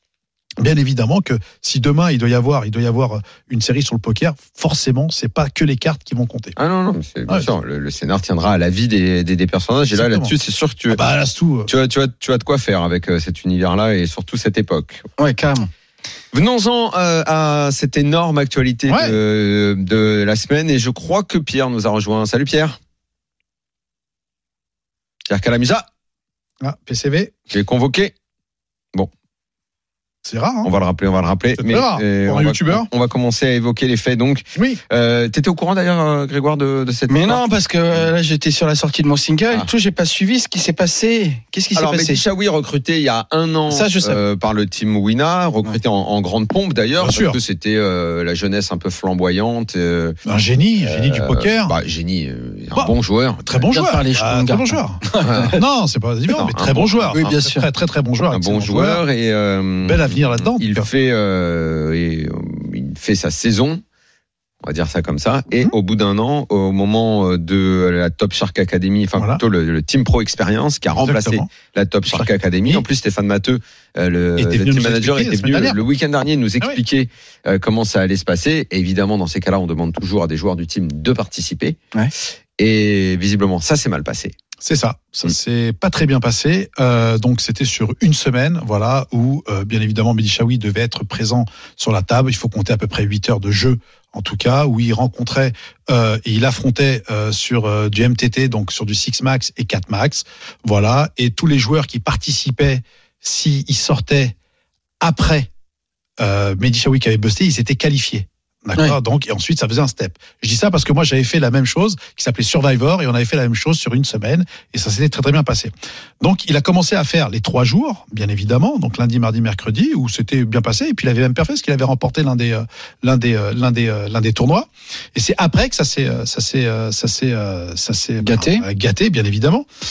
Bien évidemment que si demain il doit y avoir il doit y avoir euh, une série sur le poker, forcément c'est pas que les cartes qui vont compter. Ah non, non, mais c'est bien Ouais. sûr. Le, le scénar tiendra à la vie des, des, des personnages. Et là, Exactement. là-dessus, c'est sûr que tu, Ah bah là c'est tout. euh, tu, as, tu, as, tu as de quoi faire avec euh, cet univers-là et surtout cette époque. Ouais, carrément. Venons-en euh, à cette énorme actualité Ouais. de, de la semaine. Et je crois que Pierre nous a rejoint. Salut Pierre. Pierre Calamusa, Ah, PCV, tu es convoqué. c'est rare. Hein On va le rappeler, on va le rappeler. euh, C'est très rare pour on, un va, youtubeur. on va commencer à évoquer les faits. Donc, oui. euh, t'étais au courant d'ailleurs, euh, Grégoire, de, de cette. Mais histoire non, parce que euh, là j'étais sur la sortie de mon single Ah. et tout, j'ai pas suivi ce qui s'est passé. Qu'est-ce qui s'est Alors, Mehdi passé Chaoui, recruté il y a un an Ça, je sais. euh, par le team Wina, recruté en, en grande pompe d'ailleurs, Bien parce sûr. que c'était euh, la jeunesse un peu flamboyante. euh, Un génie, génie du euh, poker. bah, génie, euh, un Bah, bon joueur. Très bon Bien joueur. parlé, je Ah, suis très un bon gars. joueur. non, c'est pas évident, Non, mais un très bon bon joueur. Oui, bien Un sûr. Très, très, très bon joueur. un bon excellent joueur et euh, Bel avenir là-dedans, en tout Il cas. fait, euh, et, euh, il fait sa saison. On va dire ça comme ça. Et Mhm. au bout d'un an, au moment euh, de la Top Shark Academy, enfin Voilà. plutôt le, le Team Pro Experience qui a remplacé Exactement. la Top Shark Academy. En plus, Stéphane Matteux, euh, le, le Était venu team nous manager, était expliquer la semaine venu le, dernière. le week-end dernier nous Ah oui. expliquer euh, comment ça allait se passer. Et évidemment, dans ces cas-là, on demande toujours à des joueurs du team de participer. Ouais. Et visiblement, ça s'est mal passé. C'est ça. Ça s'est pas très bien passé. Euh, donc c'était sur une semaine, voilà, où euh, bien évidemment Melichaoui devait être présent sur la table. Il faut compter à peu près 8 heures de jeu. En tout cas, où il rencontrait euh, et il affrontait euh, sur euh, du MTT, donc sur du 6 max et 4 max, voilà. Et tous les joueurs qui participaient, s'ils sortaient après euh, Melichaoui qui avait busté, ils étaient qualifiés. D'accord. Donc et ensuite ça faisait un step. Je dis ça parce que moi j'avais fait la même chose qui s'appelait Survivor et on avait fait la même chose sur une semaine et ça s'était très très bien passé. Donc il a commencé à faire les trois jours, bien évidemment, donc lundi, mardi, mercredi où c'était bien passé et puis il avait même parfait parce qu'il avait remporté l'un des euh, l'un des euh, l'un des euh, l'un des tournois et c'est après que ça s'est euh, ça s'est euh, ça s'est euh, ça s'est Gâté. ben, gâté bien évidemment.